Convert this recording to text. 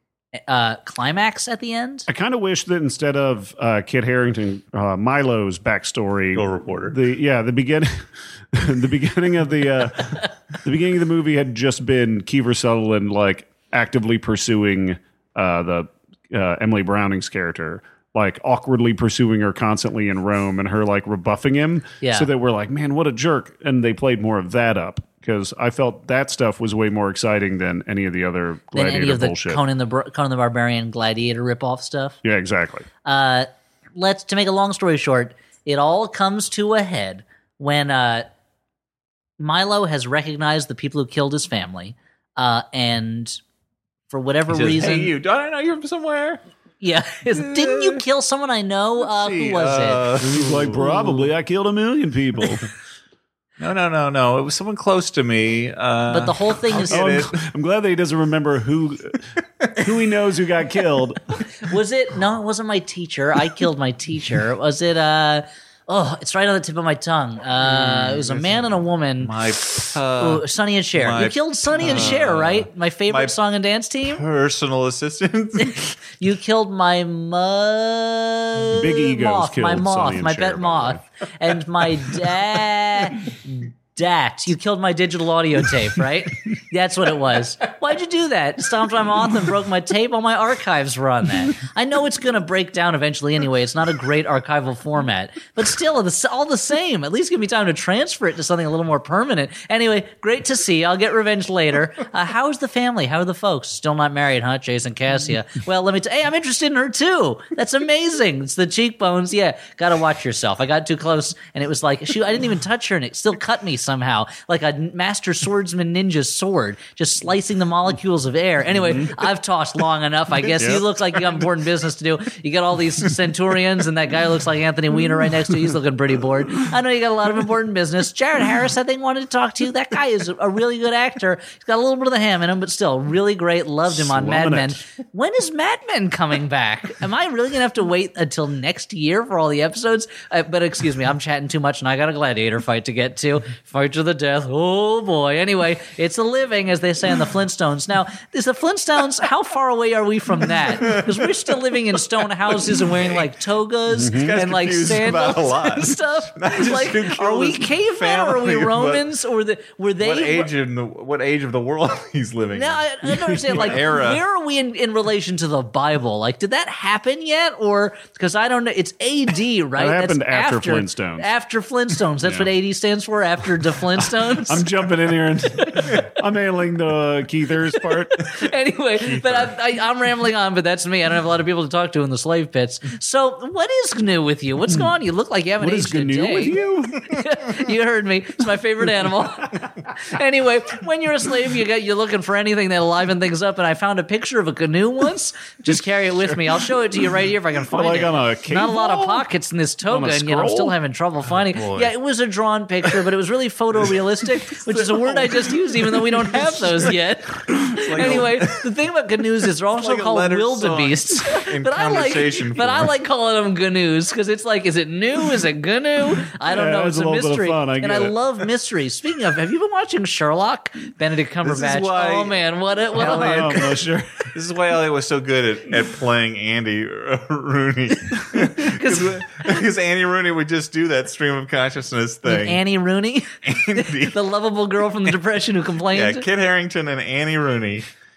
uh, climax at the end. I kind of wish that instead of uh, Kit Harrington, uh, Milo's backstory, Go reporter. the yeah, the beginning, the beginning of the uh, the beginning of the movie had just been Kiefer Sutherland like actively pursuing uh, the uh, Emily Browning's character, like awkwardly pursuing her constantly in Rome, and her like rebuffing him, Yeah. so that we're like, man, what a jerk, and they played more of that up. Because I felt that stuff was way more exciting than any of the other than gladiator any of the bullshit. Conan the Bar- Conan the Barbarian gladiator ripoff stuff. yeah, exactly. Uh, let's to make a long story short, it all comes to a head when uh, Milo has recognized the people who killed his family, uh, and for whatever He says, reason, Hey you, I don't know, you're from somewhere. yeah, didn't you kill someone I know? Uh, who was it? He's like, probably I killed a million people. No, no, no, no. It was someone close to me. Uh, But the whole thing is, get Oh, I'm, it. I'm glad that he doesn't remember who who he knows who got killed. was it? No, it wasn't my teacher. I killed my teacher. Was it? Uh, oh, it's right on the tip of my tongue. Uh, Mm, it was a man and a woman. my uh, Ooh, Sonny and Cher. my- uh, You killed Sonny and Cher, right? My favorite my- song and dance team. personal assistant. You killed my mo- Big Ego's moth, my killed moth, Sonny my and Cher, by pet the moth, and my dad. Dat, you killed my digital audio tape, right? That's what it was. Why'd you do that? Stomped my moth and broke my tape. All my archives were on that. I know it's gonna break down eventually anyway. It's not a great archival format, but still, it's all the same. At least give me time to transfer it to something a little more permanent. Anyway, great to see. you. I'll get revenge later. Uh, how's the family? How are the folks? Still not married, huh? Jason Cassia. Well, let me. T- hey, I'm interested in her too. That's amazing. It's the cheekbones. Yeah, gotta watch yourself. I got too close, and it was like shoot, I didn't even touch her, and it still cut me somehow, like a master swordsman ninja's sword, just slicing the molecules of air. Anyway, I've tossed long enough. I guess you look like you got important business to do. You got all these centurions, and that guy looks like Anthony Weiner right next to you. He's looking pretty bored. I know you got a lot of important business. Jared Harris, I think, wanted to talk to you. That guy is a really good actor. He's got a little bit of the ham in him, but still really great. Loved him on Mad Slumming Men. it. When is Mad Men coming back? Am I really gonna have to wait until next year for all the episodes? Uh, but excuse me, I'm chatting too much, and I got a gladiator fight to get to. Fight to the death. Oh boy. Anyway, it's a living, as they say in the Flintstones. Now, is the Flintstones? How far away are we from that? Because we're still living in stone houses and wearing like togas guy's and like confused about sandals a lot. and stuff. just Like, who killed are we his cavemen or are we family, but- Romans or the were they? what age in the what age of the world he's living? No, in. I, I don't understand. Like, era? where are we in, in relation to the Bible? Like, did that happen yet, or because I don't know? It's AD, right? happened after Flintstones. After Flintstones, that's what AD stands for. After the Flintstones. I'm jumping in here and I'm handling the Keithers part. anyway, but I, I, I'm rambling on. But that's me. I don't have a lot of people to talk to in the slave pits. So, what is new with you? What's going on? You look like you haven't Hmm. What aged is a good day. with you? you heard me. It's my favorite animal. anyway, when you're a slave, you get you're looking for anything that liven things up. And I found a picture of a canoe once. Just carry it with me. I'll show it to you right here if I can find Like it. on a cave Not a lot of wall? pockets in this toga, and yet I'm still scroll? having trouble finding. yeah, it was a drawn picture, but it was really photorealistic, which is a word I just used, even though we don't have those yet. like a- anyway, the thing about canoes is they're also like a called letter wildebeests. in but I like, conversation but I form. like calling them ganoos because it's like, is it new? Is it ganu? I don't Yeah, know. that's It's a, a little bit of mystery, fun, I and get I it. love mysteries. Speaking of, have you been watching Sherlock? Benedict is Cumberbatch. why oh man, what a what Elliot- a Oh, no, sure. This is why Elliot was so good at, at playing Andy Rooney because Andy Rooney would just do that stream of consciousness thing. Annie Rooney, Andy. the lovable girl from the Depression who complained. yeah, Kit Harrington and Annie Rooney